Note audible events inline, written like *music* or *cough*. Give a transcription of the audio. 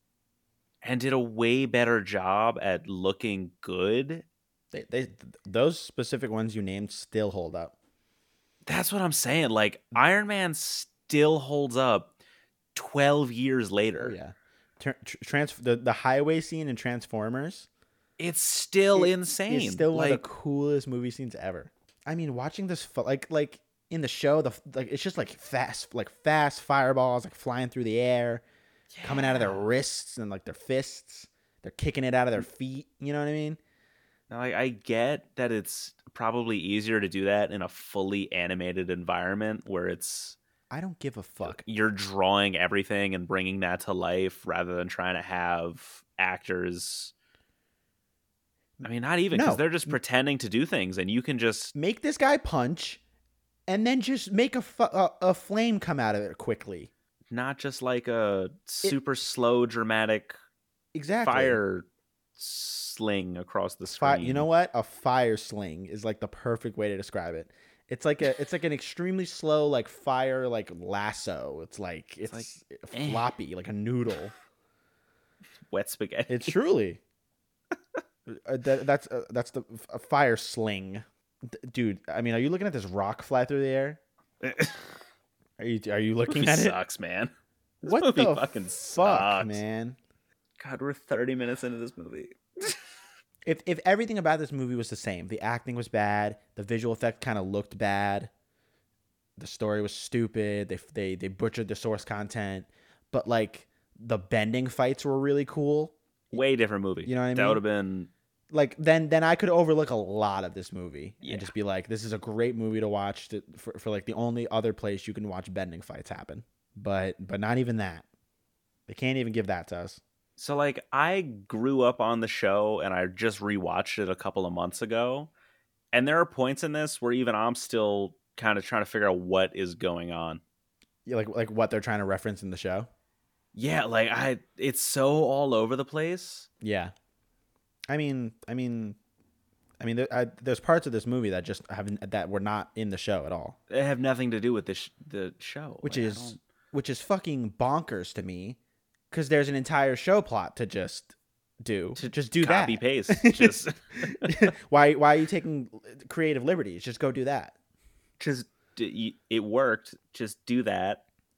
and did a way better job at looking good. They, they those specific ones you named still hold up. That's what I'm saying. Like Iron Man still holds up 12 years later. Oh yeah. Tr- tr- trans the, the highway scene in Transformers It's still It- insane. is still one of like the coolest movie scenes ever. I mean, watching this fu- like like in the show the f- like it's just like fast like fast fireballs like flying through the air, coming out of their Yeah. wrists and like their fists. They're kicking it out of their feet. You know what I mean? Now, I, I get that it's probably easier to do that in a fully animated environment where it's I don't give a fuck. you're drawing everything and bringing that to life rather than trying to have actors. I mean, not even because No. they're just pretending to do things, and you can just Make this guy punch, and then just make a fu- a, a flame come out of it quickly. not just like a super slow dramatic Exactly. fire sling across the screen. Fi- you know what? A fire sling is like the perfect way to describe it. It's like a it's like an extremely slow like fire like lasso. It's like it's, like, eh. floppy like a noodle. wet spaghetti. *laughs* It's truly. Uh, that, that's uh, that's the a fire sling, D- dude. I mean, are you looking at this rock fly through the air? Are you are you looking movie at it? sucks, man. This What movie the fucking fuck, sucks. man? God, we're 30 minutes into this movie. If if everything about this movie was the same, the acting was bad, the visual effect kind of looked bad, the story was stupid. They they they butchered the source content, but like the bending fights were really cool. Way different movie. You know what I That mean? would have been like then then I could overlook a lot of this movie Yeah. and just be like, this is a great movie to watch to, for for like the only other place you can watch bending fights happen. But but not even that. They can't even give that to us. So like I grew up on the show and I just rewatched it a couple of months ago. And there are points in this where even I'm still kind of trying to figure out what is going on. Yeah, Like like what they're trying to reference in the show. Yeah, like I it's so all over the place. Yeah, I mean I mean, I mean there, I, there's parts of this movie that just haven't that were not in the show at all, They have nothing to do with this sh- the show. which Like, I is don't- which is fucking bonkers to me, because there's an entire show plot to just do To just do that. *laughs* copy paste. Just why why are you taking creative liberties? Just go do that. just d- you- it worked. Just do that,